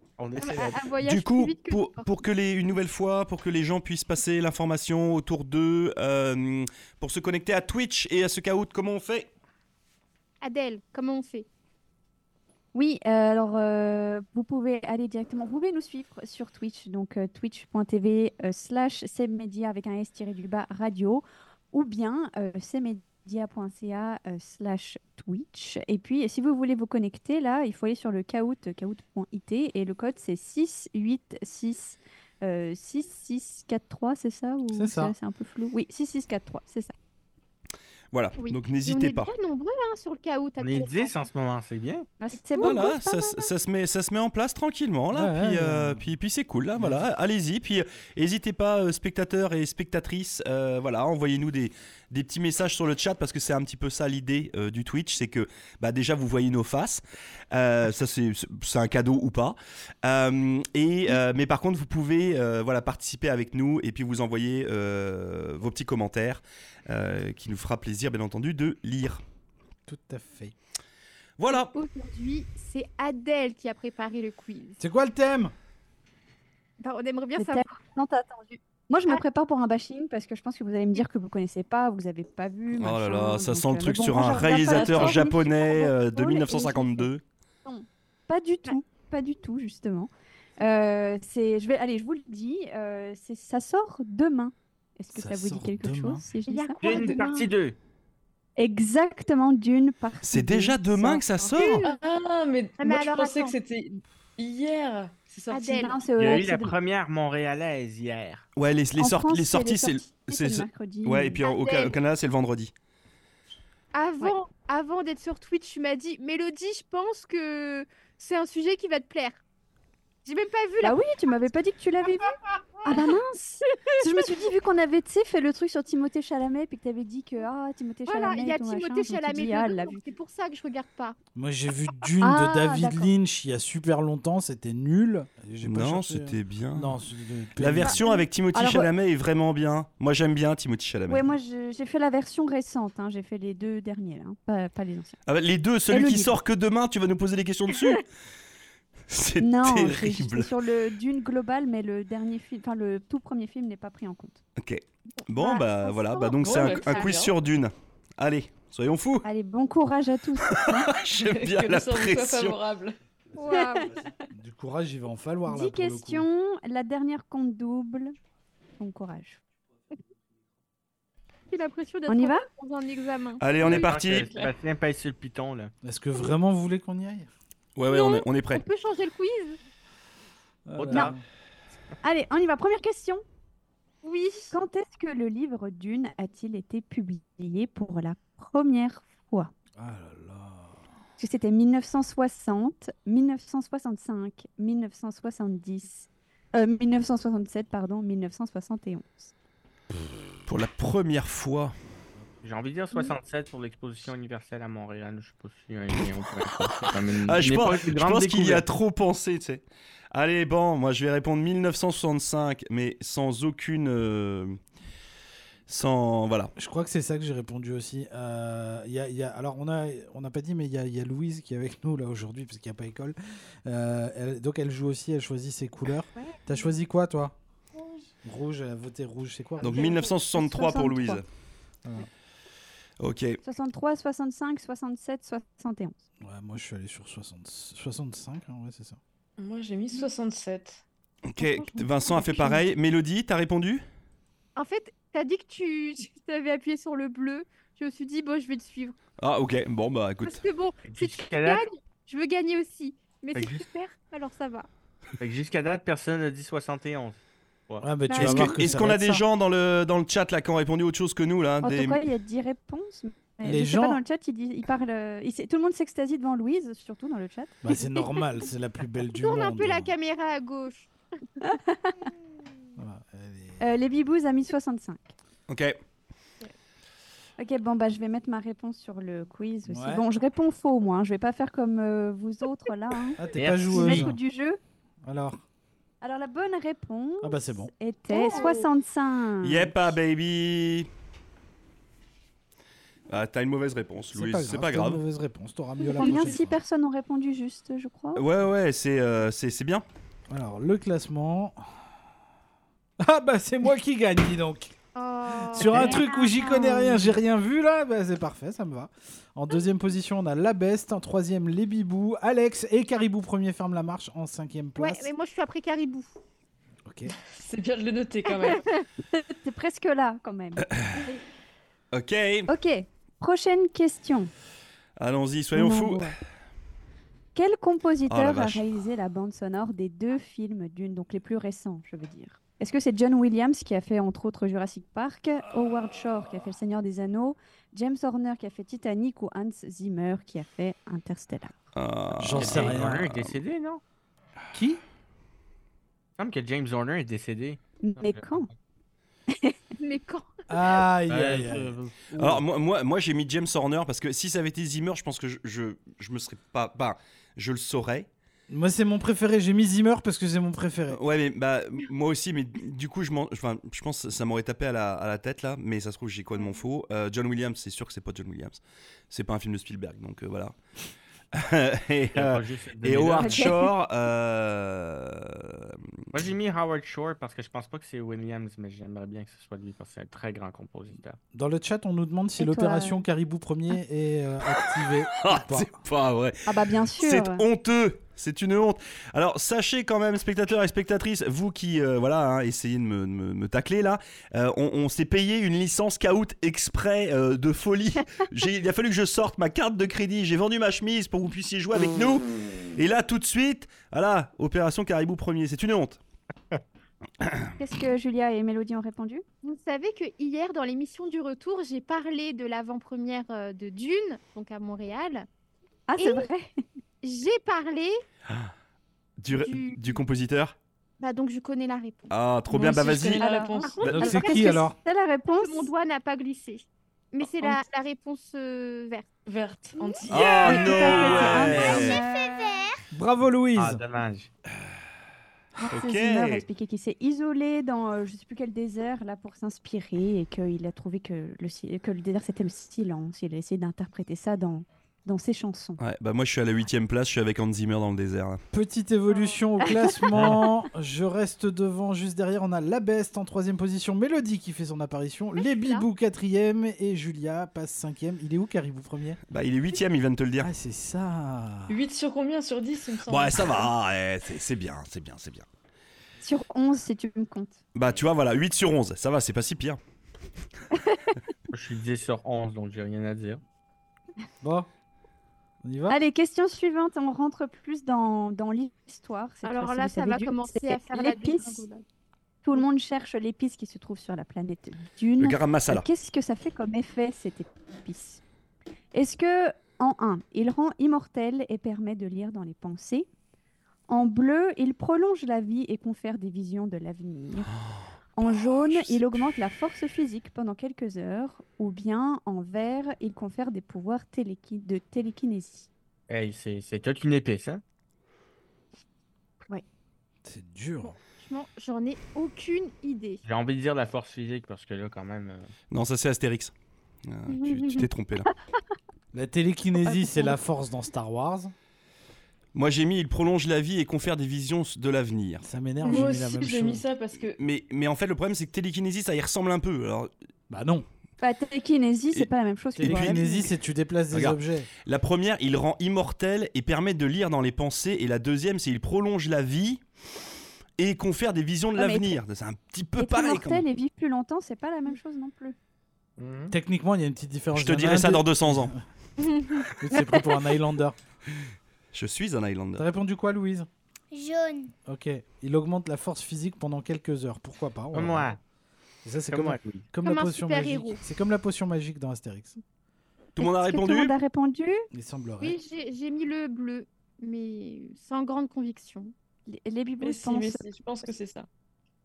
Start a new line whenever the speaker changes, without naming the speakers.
On
Un-
essaie
un- un
d'être-
voyage
du coup,
plus vite que
pour,
n'importe.
pour que les, une nouvelle fois, pour que les gens puissent passer l'information autour d'eux, euh, pour se connecter à Twitch et à ce out, comment on fait
Adèle, comment on fait
Oui, euh, alors euh, vous pouvez aller directement, vous pouvez nous suivre sur Twitch, donc euh, twitch.tv euh, slash cmedia avec un s tiré du bas radio, ou bien euh, cmedia.ca euh, slash Twitch. Et puis, si vous voulez vous connecter, là, il faut aller sur le kaout, kaout.it, et le code c'est 686. Euh, 6643, c'est ça ou
C'est ça.
C'est un peu flou. Oui, 6643, c'est ça.
Voilà,
Oui.
donc
Et
n'hésitez
On
pas.
est bien nombreux hein, sur le chaos.
On est 10 en ce moment, c'est bien.
Ah, C'est bon.
Voilà, ça, se- ça se met, ça se met en place tranquillement là,
Ouais,
puis,
ouais,
euh,
ouais.
puis, puis c'est cool là, voilà, allez-y, puis euh, n'hésitez pas euh, spectateurs et spectatrices, euh, voilà, envoyez-nous des, des petits messages sur le chat parce que c'est un petit peu ça l'idée euh, du Twitch, c'est que bah, déjà vous voyez nos faces, euh, ça c'est c'est un cadeau ou pas, Euh, et euh, mais par contre vous pouvez euh, voilà participer avec nous et puis vous envoyer euh, vos petits commentaires euh, qui nous fera plaisir bien entendu de lire.
Tout à fait.
Voilà.
Aujourd'hui, c'est Adèle qui a préparé le quiz.
C'est quoi le thème
Bah, on aimerait bien
Le
savoir.
Non, t'as attendu. Moi, je me
Ah.
prépare pour un bashing parce que je pense que vous allez me dire que vous connaissez pas, vous avez pas vu.
Oh là
machin,
là, ça
donc,
sent le
euh,
truc
bon,
sur
moi, je
un
regarde pas la
réalisateur
sorte,
japonais
Nicolas
euh, de
Cole, et
1952.
Pas du tout, pas du tout, justement. Euh, c'est, je vais, allez, je vous le dis, euh, c'est, ça sort demain. Est-ce que
Ça
ça, vous dit
sort
quelque
demain.
chose si je
Il
dis
y a
ça
quoi
Une partie 2.
Exactement, d'une partie.
C'est déjà
deux
demain que ça sort
Ah, mais
Ah, mais
moi, je
alors,
pensais
attends.
que c'était hier. C'est sorti.
Adèle.
Non, c'est,
Il y a
ouais,
eu
Euh, c'est
la
de-
première montréalaise hier.
Ouais, les, les,
en
sorti-
France,
les
c'est
sorties, c'est. le-
c'est
c'est-
le mercredi.
Ouais, et puis en- au, Ca-
Adèle.
au Canada, c'est le vendredi.
Avant, avant d'être sur Twitch, tu m'as dit, Mélodie, je pense que c'est un sujet qui va te plaire. J'ai même pas vu la.
Bah oui, tu m'avais pas dit que tu l'avais vu. Ah bah mince Parce que Je me suis dit, vu qu'on avait tu sais, fait le truc sur Timothée Chalamet, puis que t'avais dit que ah, Timothée
Voilà,
Chalamet.
il y a
et tout machin,
Timothée
je me suis
Chalamet.
dit,
dedans,
ah, elle l'a vu.
donc C'est pour ça que je regarde pas.
Moi, j'ai vu Dune
Ah,
de David
d'accord.
Lynch il y a super longtemps, c'était nul. J'ai pas
Non,
cherché. hein.
c'était bien.
Non, c'était-
La version avec Timothy
Alors,
Chalamet est vraiment bien. Moi, j'aime bien Timothy Chalamet.
Ouais, moi je- j'ai fait la version récente, hein, j'ai fait les deux derniers, là, hein, pas, pas les anciens.
Ah bah, les deux, celui
le
qui
livre.
sort que demain, tu vas nous poser des questions dessus C'est
non, c'est-
terrible.
c'est sur le Dune global, mais le dernier film, enfin le tout premier film n'est pas pris en compte.
Ok. Bon,
Ah,
bah
c'est
voilà,
fort.
bah, donc
Bon,
c'est un,
bah,
un
très
quiz
bien.
sur Dune. Allez, soyons fous.
Allez, bon courage à tous.
J'aime bien
que
la
le sort vous soit
pression.
favorable.
Waouh.
Ah, Du courage, il va en falloir. là,
10
pour le coup.
questions, la dernière compte double. Bon courage.
J'ai l'impression d'être
On y va
dans un examen.
Allez, on est
Oui.
parti.
Bastien pèse sur le piton, là.
Est-ce que vraiment vous voulez qu'on y aille
Ouais, ouais, on est, on est
On
prêt.
peut changer le quiz
Ah
Trop
là
tard.
là.
Allez, on y va. Première question.
Oui.
Quand est-ce que le livre Dune a-t-il été publié pour la première fois
Ah là là.
Parce que c'était 1960, 1965, 1970, euh, 1967, pardon, 1971.
Pour la première fois.
J'ai envie de dire 67 pour l'exposition universelle à Montréal. Je sais pas s'il y a un lien ou pas. C'est comme une-
Ah, je
une
pense,
époque de
je
grande
pense qu'il y a
découverte.
trop pensé, tu sais. Allez, bon, moi je vais répondre 1965, mais sans aucune. euh, Sans. Voilà.
Je crois que c'est ça que j'ai répondu aussi. Euh, il y a- il y a- alors, on a, on n'a pas dit, mais il y a, il y a Louise qui est avec nous là aujourd'hui, parce qu'il n'y a pas école. Euh, elle- donc, elle joue aussi, elle choisit ses couleurs.
Ouais.
T'as choisi quoi, toi Rouge, elle a voté rouge, c'est quoi
Donc 1963 pour Louise.
63.
Voilà.
Ok.
63, 65, 67, 71.
Ouais, moi, je suis allé sur 60 65, hein, ouais, c'est ça.
Moi, j'ai mis 67.
Ok, Vincent a fait pareil. Mélodie, t'as répondu
En fait, t'as dit que tu avais appuyé sur le bleu. Je me suis dit, bon, je vais te suivre.
Ah, ok, bon, bah écoute.
Parce que bon,
Fait que
si tu
jusqu'à date-
gagnes, je veux gagner aussi. Mais
Fait
si
que
tu
juste-
perds, alors ça va.
fait que Jusqu'à date, personne n'a dit 71.
Ouais, bah, tu
Est-ce
vas
Est-ce
voir
que-
que
est-ce
ça
qu'on
va
a
être
des
ça.
gens dans le, dans le chat là qui ont répondu autre chose que nous là
En
des-
tout cas, il y a 10 réponses. mais
Les
je sais pas,
gens-
dans le chat, il, dit, il parle, euh, il s'est- tout le monde s'extasie devant Louise, surtout dans le chat.
Bah, c'est normal, c'est la plus belle du
Tourne
monde.
un peu
hein.
la caméra à gauche.
Voilà, elle est-
Euh, les Bibous a mis 65.
Ok.
Ok, bon, bah, je vais mettre ma réponse sur le quiz aussi.
Ouais.
Bon, je réponds faux, moi. hein. Je vais pas faire comme euh, vous autres, là. Hein.
Ah, t'es pas
Merci.
Les
joueuse.
maîtres du jeu.
Alors,
Alors, la bonne réponse
ah bah c'est bon.
était 65.
Yep, ah, baby Ah, t'as une mauvaise réponse, Louise. C'est pas
t'as hein, une
grave.
mauvaise réponse, t'auras mieux la
Combien
prochaine
six
fois.
personnes ont répondu juste, je crois
Ouais, ouais, c'est euh, c'est c'est bien.
Alors, le classement. Ah bah c'est moi qui gagne, dis donc.
Oh.
Sur un truc où j'y connais rien, j'ai rien vu là, bah c'est parfait, ça me va. En deuxième position, on a La Beste, en troisième, Les Bibous, Alex et Caribou premier ferme la marche en cinquième
Ouais,
place.
mais moi je suis après Caribou.
Ok.
C'est bien de le noter quand même.
C'est presque là, quand même.
Ok.
ok, prochaine question.
Allons-y, soyons
Non,
fous.
bon. Quel
Oh, la
compositeur a
vache.
réalisé la bande sonore des deux films d'une, donc les plus récents, je veux dire Est-ce que c'est John Williams qui a fait entre autres Jurassic Park, Howard Shore qui a fait Le Seigneur des Anneaux, James Horner qui a fait Titanic ou Hans Zimmer qui a fait Interstellar
Ah,
J'en sais
James Horner
rien.
est décédé, non
Qui
Il me semble que James Horner est décédé.
Mais quand
Mais quand
Aïe,
Ouais,
aïe, aïe.
euh,
Alors moi, moi, moi j'ai mis James Horner parce que si ça avait été Zimmer, je pense que je, je, je me serais pas... Bah, je le saurais.
Moi c'est mon préféré, j'ai mis Zimmer parce que c'est mon préféré.
Ouais, mais bah, moi aussi, mais du coup, je, m'en- enfin, je pense que ça m'aurait tapé à la, à la tête là, mais ça se trouve, j'ai quoi de mon faux. Euh, John Williams, c'est sûr que c'est pas John Williams. C'est pas un film de Spielberg, donc euh, voilà. et,
il y
euh,
a pas juste cette
et
demi-heure.
Howard
Ok.
Shore. euh,
Moi, j'ai mis Howard Shore parce que je pense pas que c'est Williams, mais j'aimerais bien que ce soit lui parce que c'est un très grand compositeur.
Dans le chat, on nous demande si
Et toi,
l'opération Caribou premier est euh, activée.
Ah,
ou pas.
c'est pas vrai.
Ah bah bien sûr
C'est honteux. C'est une honte. Alors sachez quand même, spectateurs et spectatrices, vous qui euh, voilà, hein, essayez de me, de me- me tacler là, euh, on, on s'est payé une licence Kahoot exprès euh, de folie. J'ai- il a fallu que je sorte ma carte de crédit, j'ai vendu ma chemise pour que vous puissiez jouer avec nous. Et là tout de suite, voilà, opération Caribou premier. C'est une honte.
Qu'est-ce que Julia et Mélodie ont répondu
Vous savez que hier, dans l'émission du retour, j'ai parlé de l'avant-première euh, de Dune, donc à Montréal.
Ah
Et-
c'est vrai
J'ai parlé,
Du,
Du-
du compositeur.
bah donc je connais la réponse.
Ah trop
Moi
bien. Bah
aussi,
vas-y.
je connais la
Alors,
réponse.
Par contre,
Donc
Alors,
Ah, c'est
qu'est-ce
qui
que
alors
C'est la réponse
mon doigt n'a pas glissé. Mais c'est la, la réponse euh, verte.
Verte, anti.
Ah,
Oui, tout à fait,
non.
Ah,
c'est
ouais.
Hans Zimmer.
Bravo Louise.
Ah, dommage.
Hans
Ok.
Zimmer a expliqué qu'il s'est isolé dans euh, je sais plus quel désert là pour s'inspirer et qu'il a trouvé que le, si- que le désert c'était le silence. Il a essayé d'interpréter ça dans dans ses chansons.
Ouais, bah moi je suis à la huitième place, je suis avec Hans Zimmer dans le désert. là.
Petite évolution
Ah.
au classement. Je reste devant. Juste derrière, on a La Beste en troisième position. Mélodie qui fait son
Ah,
apparition. Les
suis là.
Bibou quatrième. Et Julia passe cinquième. Il est où, Caribou premier
Bah il est huitième, il vient de te le dire.
Ah, c'est ça.
8 sur combien Sur 10, il me semble.
Ouais, ça va, hein. ouais, c'est c'est bien, c'est bien, c'est bien.
Sur 11, si tu me comptes.
Bah tu vois, voilà, 8 sur 11, ça va, c'est pas si pire.
Je suis 10 sur 11, donc j'ai rien à dire.
Bon, on y va
Allez, question suivante. On rentre plus dans, dans l'histoire. cette
Alors
fois-ci,
là,
vous
ça
savez,
va
Dune,
commencer
c'est
à faire la
l'épice.
dégringolade.
Tout le monde cherche l'épice qui se trouve sur la planète Dune.
Le garam masala.
Euh, Qu'est-ce que ça fait comme effet cette épice Est-ce que, en 1, il rend immortel et permet de lire dans les pensées En bleu, il prolonge la vie et confère des visions de l'avenir. En jaune,
Oh. je sais
il augmente la force physique pendant quelques heures. Ou bien en vert, il confère des pouvoirs téléki- de télékinésie.
Hey, c'est c'est toute une épice, hein
C'est dur.
Franchement, j'en ai aucune idée.
J'ai envie de dire la force physique parce que là, quand même. euh,
Non, ça c'est Astérix. Euh, tu tu t'es trompé là.
La télékinésie, c'est la force dans Star Wars.
Moi j'ai mis il prolonge la vie et confère des visions de l'avenir.
Ça m'énerve, j'ai
Moi
mis la
aussi,
même
j'ai mis
chose.
ça parce que.
Mais, mais en fait le problème c'est que télékinésie ça y ressemble un peu. Alors
Bah non.
Bah, télékinésie,
Et-
c'est pas la même chose que voir la
Télékinésie, c'est tu déplaces des
Regarde.
objets.
la première il rend immortel et permet de lire dans les pensées et la deuxième c'est il prolonge la vie et confère des visions de
Ouais, mais
l'avenir. C'est un petit peu
Être
pareil quand même.
immortel et vivre plus longtemps, c'est pas la même chose non plus.
mhm.
Techniquement, il y a une petite différence.
Hmm. Je te
Il y en a
dirai
un
ça
des-
dans 200 ans.
C'est pris pour un Highlander.
Je suis un Highlander.
T'as répondu quoi, Louise
Jaune.
Ok. Il augmente la force physique pendant quelques heures. Pourquoi
Oh,
pas on va
Comme
voir.
moi.
Et Ça, c'est
Comme
comme,
moi, oui.
comme
Comme
la
un
potion
super
magique.
héros.
C'est comme la potion magique dans Astérix.
Tout le monde a
Est-ce que
répondu
Tout le monde a répondu.
Il semblerait.
Oui, j'ai j'ai mis le bleu, mais sans grande conviction.
Les- Les bibous
Mais si,
pensent
mais si, je pense que c'est ça.